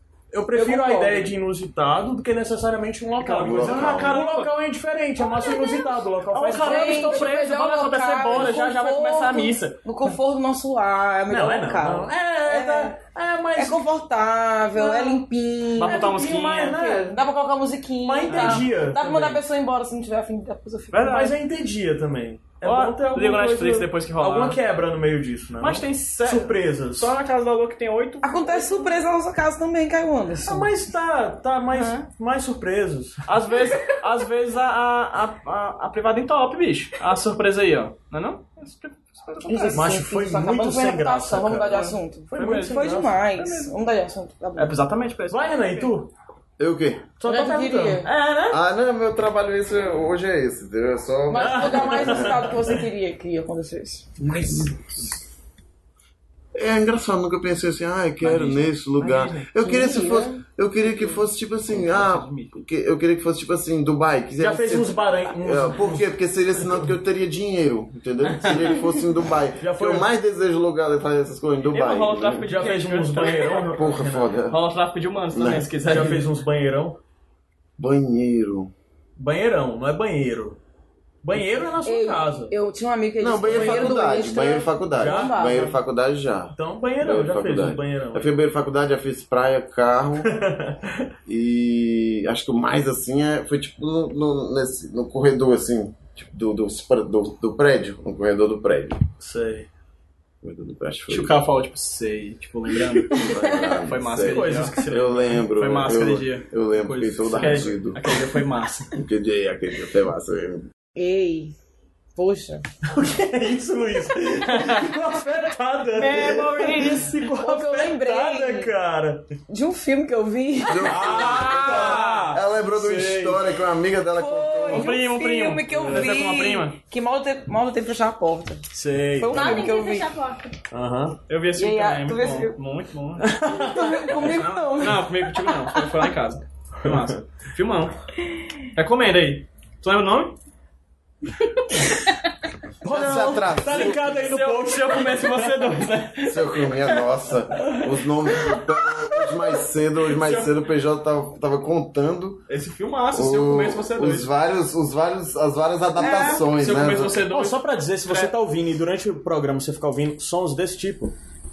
eu prefiro Eu a concordo. ideia de inusitado do que necessariamente um local. Aquela coisa, Ah, não. cara, o local é indiferente, é massa o inusitado. O local faz caramba, parte. estou preso, vai acontecer bola, já- já vai começar a missa. um No conforto do nosso lar, é melhor Não, é não. local. não. É, é, tá- é, É mas. confortável, Não. é limpinho. Dá pra botar uma musiquinha. Mas, né? Dá pra colocar musiquinha. Mas tá? entendia Dá pra mandar a também. pessoa embora se não tiver afim da pessoa ficar. Mas é entendia também. É Ó, bom ter alguma liga o coisa- Netflix depois que rolar. né? Alguma quebra no meio disso, né? Mas tem sete. surpresas. Só na casa da Lua que tem oito. Acontece surpresa na nossa casa também, Caio Anderson. Ah, mas tá, tá mais, mais surpresos. Às vezes, às vezes a, a, a, a, a privada entope, bicho. A surpresa aí, ó. Não é não? Isso, Macho, isso, foi isso, acabando muito com a sem reputação. graça, Vamos mudar de cara. assunto. Foi Foi, muito sem graça. demais. Vamos mudar de assunto. Tá bom. É exatamente pra isso. Vai, Ana, e tu? Eu o quê? Só Eu tá perguntando. queria. É, né? Ah, não, meu trabalho esse, hoje é esse, entendeu? Eu só... um Mas o lugar mais inusitado que você queria que acontecesse. É engraçado, nunca pensei assim, ah, eu quero nesse lugar. Disney. Eu queria se Sim, fosse, eu queria que fosse tipo assim, ah, que- eu queria que fosse tipo assim, Dubai. Que Já fez uns Bahrein, uns- É, Por quê? Porque seria sinal que eu teria dinheiro, entendeu? Seria que fosse em Dubai. Já foi... Eu mais desejo lugar de fazer essas coisas em Dubai. rola o tráfico de entendeu? quem, cara? Porra, foda. Rola o tráfico de humanos também, Não. se quiser. Já fez uns banheirão? Banheiro. Banheirão, não é banheiro. Banheiro é na sua casa. Eu tinha um amigo que ele Não, disse banheiro é que o do faculdade, Insta- banheiro faculdade. Já? Banheiro é faculdade já. Então, banheirão, é já fez um banheirão. Já fiz banheiro faculdade, já fiz praia, carro. e acho que o mais assim é, foi tipo no, no- nesse, no corredor assim, tipo, do, do, super- do, do prédio, no corredor do prédio. Sei. Corredor do prédio foi. Deixa o cara falar, tipo, sei, tipo, lembrando. Foi massa Sei. aquele dia. Eu lembro. Foi massa eu, aquele dia. Eu lembro, Coisa- fiquei todo aquele- ardido. Aquele dia foi massa. aquele dia, aquele dia foi massa mesmo. Ei, poxa. É isso, Luiz. Ficou afetada. É, Memories. Ficou Porque eu lembrei. afetada, cara. De um filme que eu vi. Ah! Ah! Ela lembrou de uma história que uma amiga dela contou. Foi de um filme que eu vi. Que mal tempo, mal tempo fechar a porta. Sei. Foi um Mal filme tem que eu vi. fechar a porta. Aham. Eu vi esse E filme aí, ah, é também, tu muito vê esse filme? bom. Muito bom. Comigo não. Não, comigo contigo não. Foi, foi lá em casa. Foi massa. Filmão. Recomenda aí. Tu lembra o nome? atrasou. Tá ligado aí no post. Se eu começo, você dois, né? Seu minha nossa, os nomes hoje mais cedo, hoje mais cedo o PJ tava, tava contando. Esse filmaço, se eu começo, você é dois. Os vários, os vários, as É, várias adaptações, né? Ó, só pra dizer, se você tá ouvindo e durante o programa você ficar ouvindo sons desse tipo,